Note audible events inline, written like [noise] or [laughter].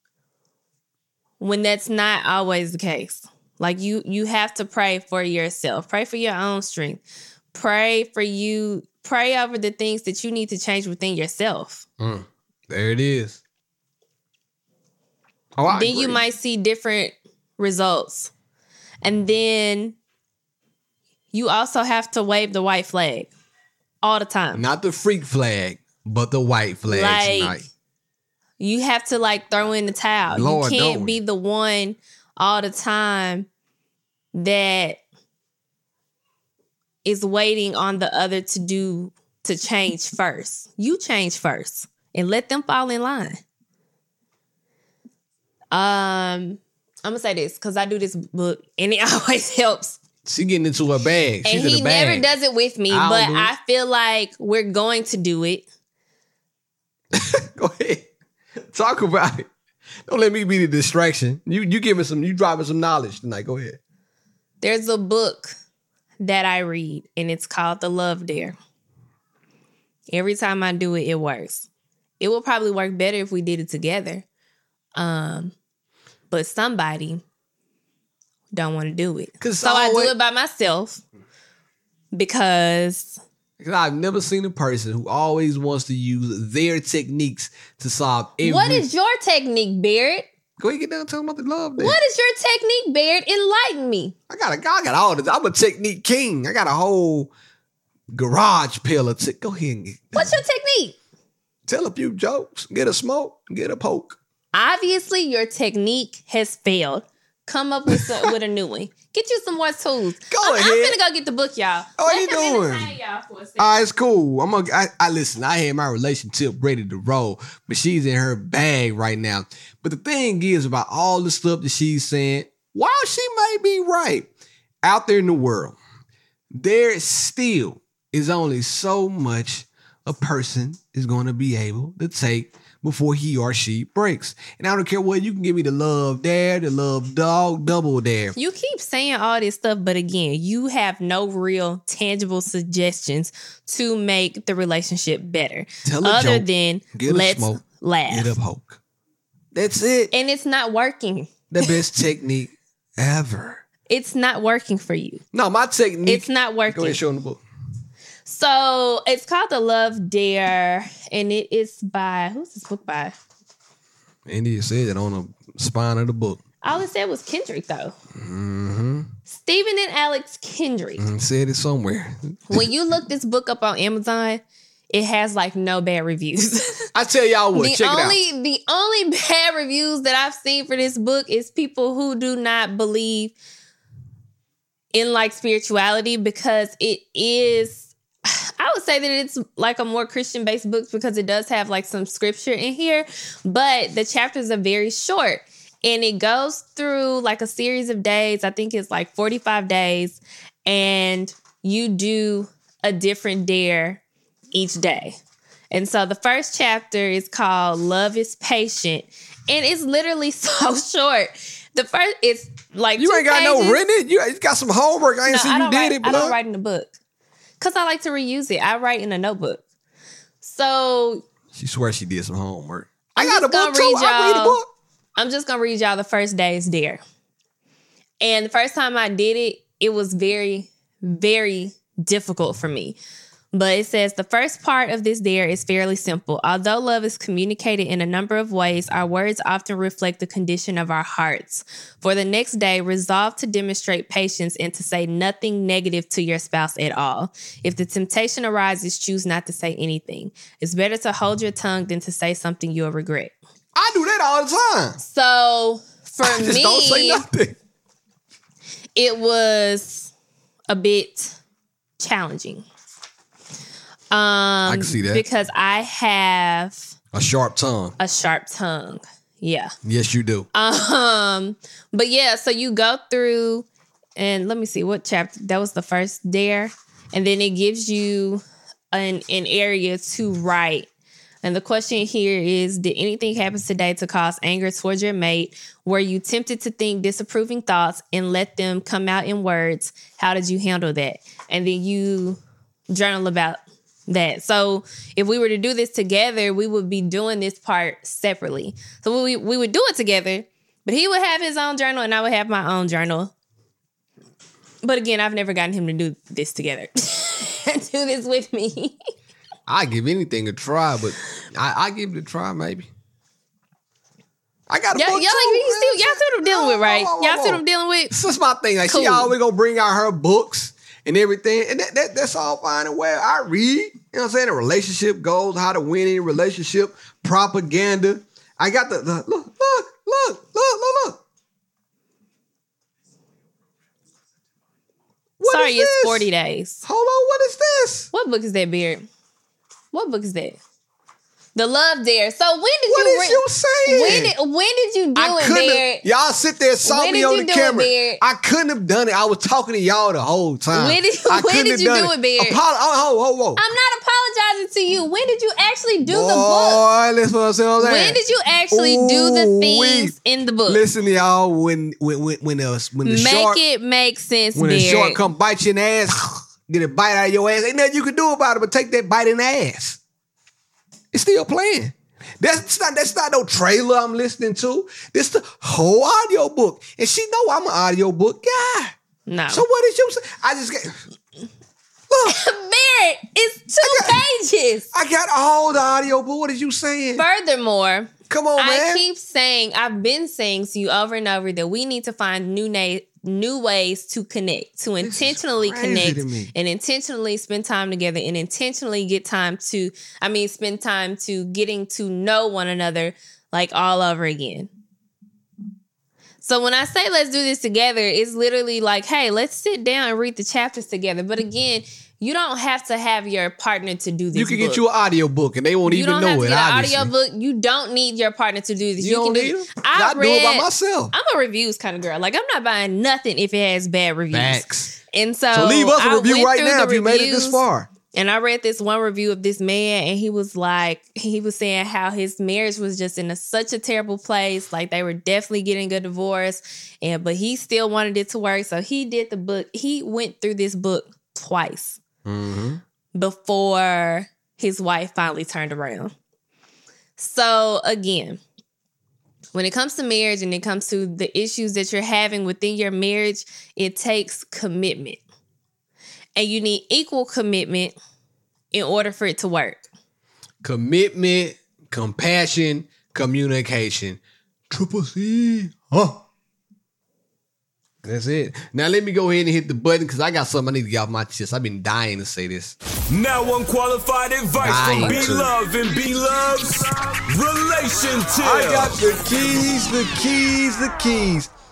when that's not always the case. Like you you have to pray for yourself. Pray for your own strength. Pray for you pray over the things that you need to change within yourself. Mm. There it is. Oh, I then you might see different results. And then you also have to wave the white flag all the time. not the freak flag, but the white flag Like, tonight. You have to like throw in the towel. Lord, you can't be the one all the time that is waiting on the other to do to change first. You change first and let them fall in line. Um, I'm gonna say this because I do this book and it [laughs] always helps. She getting into her bag. She's and he bag. never does it with me, I but do. I feel like we're going to do it. [laughs] Go ahead. Talk about it. Don't let me be the distraction. You you giving some you dropping some knowledge tonight. Go ahead. There's a book that I read, and it's called The Love Dare. Every time I do it, it works. It will probably work better if we did it together. Um, but somebody don't want to do it. So I always- do it by myself because because I've never seen a person who always wants to use their techniques to solve every. what is your technique, Barrett? Go ahead, get down tell talking about the love. Day. What is your technique, Barrett? Enlighten me. I got a, I got all this. I'm a technique king. I got a whole garage pillar. To, go ahead and get, What's your technique? tell a few jokes. Get a smoke. Get a poke. Obviously, your technique has failed. Come up with some, with a new one. Get you some more tools. Go I'm, ahead. I'm gonna go get the book, y'all. Oh, Let you doing? entertain y'all for a second. All right, it's cool. I'm gonna. I, I listen. I had my relationship ready to roll, but she's in her bag right now. But the thing is about all the stuff that she's saying, while she may be right out there in the world, there still is only so much a person is going to be able to take before he or she breaks. And I don't care what you can give me the love dad, the love dog, double dare. You keep saying all this stuff, but again, you have no real tangible suggestions to make the relationship better, Tell a other joke, than get a let's smoke, laugh. Get a poke. That's it. And it's not working. the best [laughs] technique ever. It's not working for you. No, my technique. It's not Go working. ahead, show them the book. So it's called The Love Dare, and it is by who's this book by? India said it on the spine of the book. All it said was Kendrick, though. Mm-hmm. Stephen and Alex Kendrick. And said it somewhere. [laughs] when you look this book up on Amazon, it has like no bad reviews. I tell y'all what, [laughs] the check only the only bad reviews that I've seen for this book is people who do not believe in like spirituality because it is I would say that it's like a more Christian based book because it does have like some scripture in here, but the chapters are very short and it goes through like a series of days. I think it's like 45 days and you do a different dare each day. And so the first chapter is called Love is Patient. And it's literally [laughs] so short. The first it's like You ain't got no pages. written. You you got some homework. I ain't No, see I you did write, it, I blood. don't write in the book. Cause I like to reuse it. I write in a notebook. So She swears she did some homework. I I'm got a book too. read I read a book. I'm just gonna read y'all the first day's dare. And the first time I did it, it was very, very difficult for me. But it says the first part of this dare is fairly simple. Although love is communicated in a number of ways, our words often reflect the condition of our hearts. For the next day, resolve to demonstrate patience and to say nothing negative to your spouse at all. If the temptation arises, choose not to say anything. It's better to hold your tongue than to say something you'll regret. I do that all the time. So for I just me, don't say nothing. it was a bit challenging. Um, can see that. because I have A sharp tongue. a sharp tongue. Yeah. Yes, you do. Um, but yeah, so you go through and let me see what chapter that was the first dare, and then it gives you an an area to write. And the question here is Did anything happen today to cause anger towards your mate? Were you tempted to think disapproving thoughts and let them come out in words? How did you handle that? And then you journal about that. So if we were to do this together, we would be doing this part separately. So we we would do it together, but he would have his own journal and I would have my own journal. But again, I've never gotten him to do this together. [laughs] do this with me. I give anything a try, but I, I give it a try maybe. I got a y'all, y'all like you see, y'all see what I'm dealing with, right? Y'all see what. I'm dealing with? This is my thing. Like she Cool. always gonna bring out her books and everything, and that, that that's all fine and well. I read, you know what I'm saying? The relationship goals, how to win in relationship, propaganda. I got the, the look, look, look, look, look, look. What Sorry, it's this? 40 days. Hold on, what is this? What book is that, Beard? What book is that? The Love Dare. So when did What you is re- you saying? when did when did you do I it, have, y'all sit there and saw When me on the do it, camera. I couldn't have done it. I was talking to y'all the whole time. When did- I [laughs] when did you do it, Beard? Apolo- oh, oh, oh, oh. I'm not apologizing to you. When did you actually do the book? Listen what I'm saying. When did you actually do the Ooh, things wee. in the book? Listen, y'all. When when when when the when the Make shark it make sense, when the Beard. shark come bite your ass, get a bite out of your ass. Ain't nothing you can do about it but take that bite in the ass. It's still playing. That's not that's not no trailer I'm listening to. This the whole audio book, and she know I'm an audio book guy. no. So what is you say? I just get look. [laughs] It's two pages. I got all the audio book. What is you saying? Furthermore, Come on, I keep saying, I've been saying to you over and over that we need to find new na- new ways to connect, to intentionally connect to and intentionally spend time together and intentionally get time to, I mean, spend time to getting to know one another like all over again. So when I say let's do this together, it's literally like, hey, let's sit down and read the chapters together. But again, you don't have to have your partner to do this. you can book. get you an audio book, and they won't You even know it. obviously. audio book. You don't need your partner to do this. You, You, don't can need do. it. I, I do it by myself. I'm a reviews kind of girl. Like I'm not buying nothing if it has bad reviews. Facts. And so, So leave us a I review right now if you made it this far. And I read this one review of this man, and he was like, he was saying how his marriage was just in a, such a terrible place. Like they were definitely getting a divorce, and but he still wanted it to work. So he did the book. He went through this book twice Mm-hmm. before his wife finally turned around. So again, when it comes to marriage and it comes to the issues that you're having within your marriage, it takes commitment. And you need equal commitment in order for it to work. Commitment, compassion, communication. Triple C. Huh. That's it. Now let me go ahead and hit the button because I got something I need to get off my chest. I've been dying to say this. Now unqualified advice from Dying B to. Love and B Love's relationship. I got the keys, the keys, the keys.